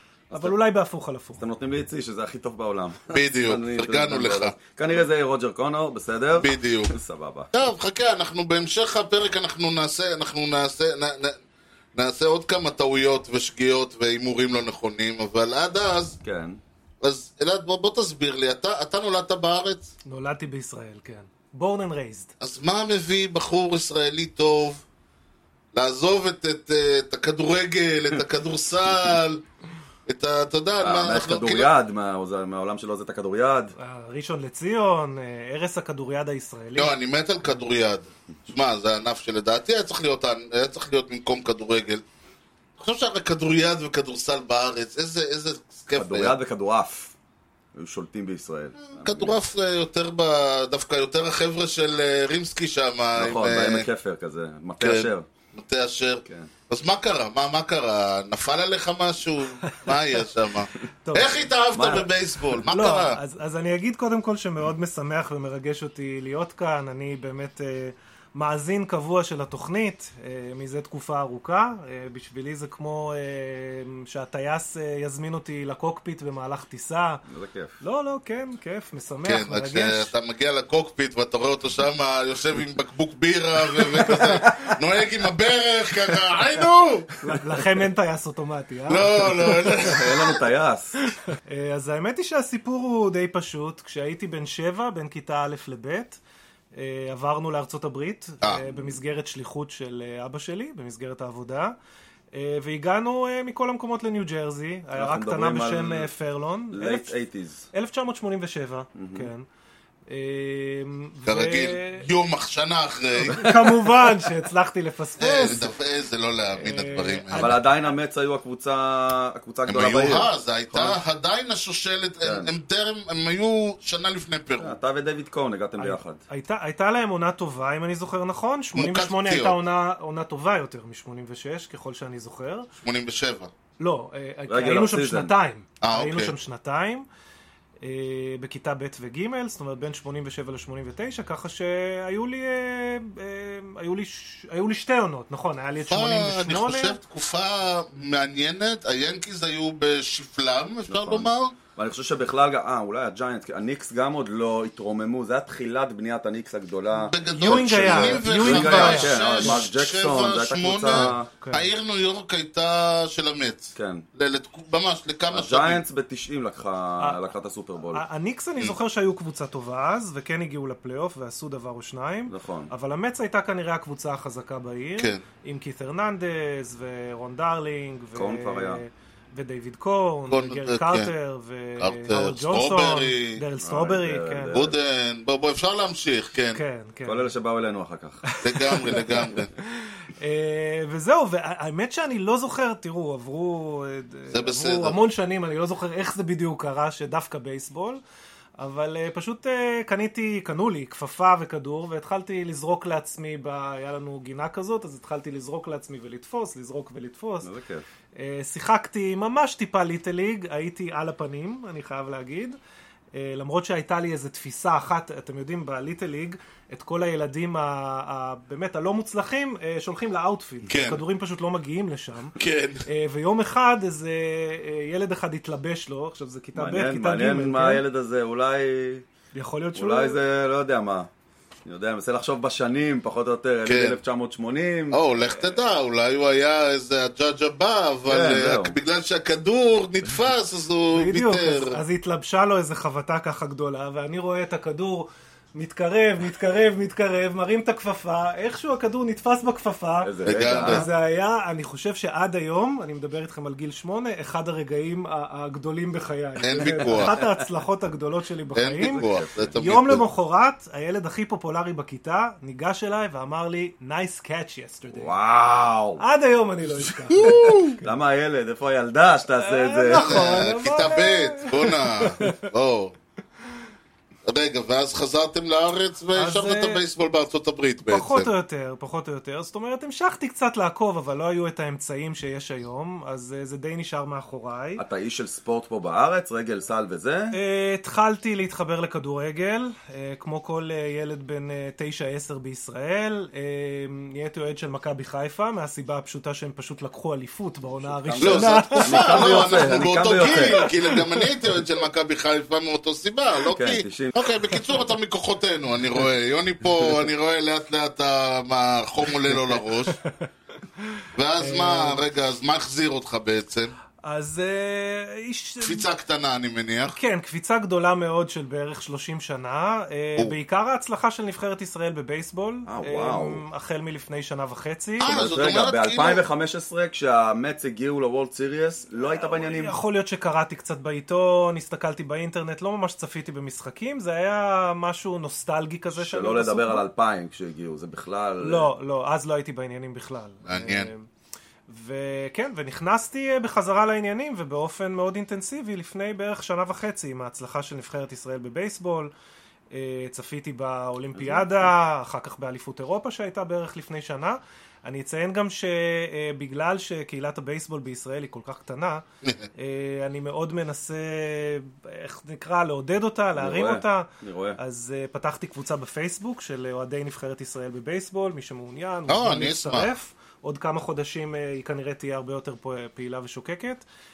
אבל אולי בהפוך על הפוך. אתם נותנים לי את C, שזה הכי טוב בעולם. בדיוק, אני- פרגנו לך. כנראה זה יהיה רוג'ר קונור, בסדר? בדיוק. סבבה. טוב, חכה, אנחנו בהמשך הפרק אנחנו נעשה, אנחנו נעשה, נ, נ, נעשה עוד כמה טעויות ושגיאות והימורים לא נכונים, אבל עד אז, כן. אז אלעד, בוא, בוא תסביר לי, אתה, אתה נולדת בארץ, נולדתי בישראל, כן. בורן אנד רייזד. אז מה מביא בחור ישראלי טוב לעזוב את, את, את הכדורגל, את הכדורסל, את ה... אתה יודע, על מה אנחנו... כאילו, מהכדוריד, אה, מה- זה- מהעולם שלו זה את הכדוריד. אה, ראשון לציון, אה, ערש הכדוריד הישראלי. לא, אני מת על כדוריד. שמע, זה ענף שלדעתי היה צריך להיות, היה צריך להיות במקום כדורגל. אני חושב שהרי כדוריד וכדורסל בארץ, איזה, איזה כיף היה. כדוריד וכדורעף. היו שולטים בישראל. אה, כדורעף זה יותר ב... דווקא יותר החבר'ה של אה, רימסקי שם. נכון, עם, אה, בעמק כפר כזה. מטה כן. אשר. מטה אשר. כן. אז מה קרה? מה, מה קרה? נפל עליך משהו? מה היה שם? טוב. איך התאהבת מה? בבייסבול? מה לא, קרה? אז, אז אני אגיד קודם כל שמאוד משמח ומרגש אותי להיות כאן. אני באמת אה, מאזין קבוע של התוכנית אה, מזה תקופה ארוכה. אה, בשבילי זה כמו אה, שהטייס אה, יזמין אותי לקוקפיט במהלך טיסה. זה כיף. לא, לא, כן, כיף, משמח, כן, רק מרגש. כשאתה מגיע לקוקפיט ואתה רואה אותו שם יושב עם בקבוק בירה ו- וכזה, נוהג עם הברך ככה, היינו! לכם אין טייס אוטומטי, אה? לא, לא, לא. אין לנו טייס. אה, אז האמת היא שהסיפור הוא די פשוט. כשהייתי בן שבע, בין כיתה א' לב', אה, עברנו לארצות הברית אה. אה, במסגרת שליחות של אה, אבא שלי, במסגרת העבודה. אה, והגענו אה, מכל המקומות לניו ג'רזי, עיירה אנחנו קטנה מדברים על בשם אה, פרלון. לייט אלף- 80's. 1987, כן. אה, ו- כרגיל, יום, אח- שנה אה, אחרי. כמובן שהצלחתי לפספס. איזה דבר- איזה לא להאמין הדברים האלה. אה, אבל עדיין המץ היו הקבוצה הקבוצה הם הגדולה בעיר. נכון. כן. היו אז, הייתה עדיין השושלת, הם הם טרם, הם היו שנה לפני פרו. אתה ודייוויד קון הגעתם ביחד. הייתה, הייתה להם עונה טובה, אם אני זוכר נכון. 88 הייתה פציעות. עונה, עונה טובה יותר מ-86, ככל שאני זוכר. 87. לא, אה, Regular היינו שם season. שנתיים. אה, היינו אוקיי. שם שנתיים, אה, בכיתה ב' וג', זאת אומרת בין 87 ל-89, ככה שהיו לי, אה, אה, היו לי, ש- היו לי שתי עונות, נכון, היה לי את תקופה, אה, אני 88. חושב, תקופה מעניינת. היאנקיז היו בשפלם, אפשר נכון. לומר. ואני חושב שבכלל, גם- אה, אולי הג'יינט, כי הניקס גם עוד לא התרוממו, זה היה תחילת בניית הניקס הגדולה. בגדול, יואינג היה, כן. 85, יואינג היה, 6, כן, אבל מרק 7, ג'קסון, זו הייתה 8, קבוצה- העיר ניו יורק הייתה של המץ. כן. ל- לתק- ממש, לכמה שנים. הג'יינטס ב-90 לקחה לקחה את הסופרבול. ה- הניקס אני זוכר שהיו קבוצה טובה אז, וכן הגיעו לפלייאוף ועשו דבר או שניים. נכון. אבל המץ הייתה כנראה הקבוצה החזקה בעיר. כן. עם כית הרננדז, ורון דרלינג, ו... קורן כבר היה. ודייוויד קורן, קורן, גרי כן. קרטר, קרטר, והאורד ג'ונסון, סטרוברי. אה, דרל סטרוברי, דרל, כן. דרל. גודן, בוא, בוא, אפשר להמשיך, כן. כן, כן. כל אלה שבאו אלינו אחר כך. לגמרי, לגמרי. אה, וזהו, והאמת שאני לא זוכר, תראו, עברו, אה, עברו בסדר. המון שנים, אני לא זוכר איך זה בדיוק קרה, שדווקא בייסבול, אבל אה, פשוט אה, קניתי, קנו לי כפפה וכדור, והתחלתי לזרוק לעצמי, ב... היה לנו גינה כזאת, אז התחלתי לזרוק לעצמי ולתפוס, לזרוק ולתפוס. איזה כיף. אה, שיחקתי ממש טיפה ליטל ליג, הייתי על הפנים, אני חייב להגיד. אה, למרות שהייתה לי איזו תפיסה אחת, אתם יודעים, בליטל ליג, את כל הילדים ה- ה- באמת הלא מוצלחים, אה, שולחים לאאוטפילד. כן. כדורים פשוט לא מגיעים לשם. כן. אה, ויום אחד איזה אה, ילד אחד התלבש לו, עכשיו זה כיתה ב', כיתה ג', מעניין, מעניין מה כן? הילד הזה, אולי יכול להיות שהוא... אולי זה, לא יודע מה. אני יודע, אני מנסה לחשוב בשנים, פחות או יותר, כן. אוקיי. 1980. או, לך תדע, אולי הוא היה איזה הג'אג' הבא, אבל כן, אה, זהו. בגלל שהכדור נתפס, אז הוא בדיוק, אז, ויתר. אז היא התלבשה לו איזה חבטה ככה גדולה, ואני רואה את הכדור מתקרב, מתקרב, מתקרב, מרים את הכפפה, איכשהו הכדור נתפס בכפפה. איזה לגמרי. רגע. וזה היה, אני חושב שעד היום, אני מדבר איתכם על גיל שמונה, אחד הרגעים ה- הגדולים בחיי. אין ויכוח. אחת ההצלחות הגדולות שלי אין בחיים. ויכוח, זה תמיד... יום טוב. למחרת, הילד הכי פופולרי בכיתה ניגש אליי ואמר לי, nice catch yesterday. וואו. עד היום אני לא אשכח. למה הילד? איפה הילדה שתעשה את זה? נכון, אה, אבל- כיתה ב', בואנה, בואו. רגע, ואז חזרתם לארץ והשארנו אה, את הבייסבול בארצות הברית בעצם. לא, פחות או יותר, פחות או יותר. זאת אומרת, המשכתי קצת לעקוב, אבל לא היו את האמצעים שיש היום, אז אה, זה די נשאר מאחוריי. אתה איש של ספורט פה בארץ, רגל, סל וזה? אה, התחלתי להתחבר לכדורגל, אה, כמו כל אה, ילד בן אה, 9-10 בישראל. אה, נהייתי אוהד של מכבי חיפה, מהסיבה הפשוטה שהם פשוט לקחו אליפות בעונה לא, זו הראשונה. התקופה, אני קם לא, ויוצא, אנחנו אני קם באותו ויוצא. גיל, כאילו גם אני הייתי אוהד של מכבי חיפה מאותו סיבה, לא כן, כי... 90. אוקיי, בקיצור, אתה מכוחותינו, אני רואה. יוני פה, אני רואה לאט לאט ה- מה, אה, החום עולה לו לראש. ואז מה, רגע, אז מה החזיר אותך בעצם? אז אה, איש... קפיצה קטנה, אני מניח. כן, קפיצה גדולה מאוד של בערך 30 שנה. אה, או. בעיקר ההצלחה של נבחרת ישראל בבייסבול. אה, וואו. אה, החל מלפני שנה וחצי. אה, אז זאת רגע, אומרת, ב-2015, כשהמץ הגיעו לוולד סיריוס, לא אה, היית בעניינים. יכול להיות שקראתי קצת בעיתון, הסתכלתי באינטרנט, לא ממש צפיתי במשחקים, זה היה משהו נוסטלגי כזה. שאני שלא עסוק לדבר בו. על 2000 כשהגיעו, זה בכלל... לא, לא, אז לא הייתי בעניינים בכלל. מעניין. אה, וכן, ונכנסתי אה, בחזרה לעניינים, ובאופן מאוד אינטנסיבי, לפני בערך שנה וחצי, עם ההצלחה של נבחרת ישראל בבייסבול. אה, צפיתי באולימפיאדה, אחר כך באליפות אירופה שהייתה בערך לפני שנה. אני אציין גם שבגלל שקהילת הבייסבול בישראל היא כל כך קטנה, אה, אני מאוד מנסה, איך נקרא, לעודד אותה, אני להרים רואה, אותה. אני רואה. אז uh, פתחתי קבוצה בפייסבוק של אה, אוהדי נבחרת ישראל בבייסבול, מי שמעוניין, אה, מוזמן אני אשמח. להצטרף. עוד כמה חודשים uh, היא כנראה תהיה הרבה יותר פוע- פעילה ושוקקת.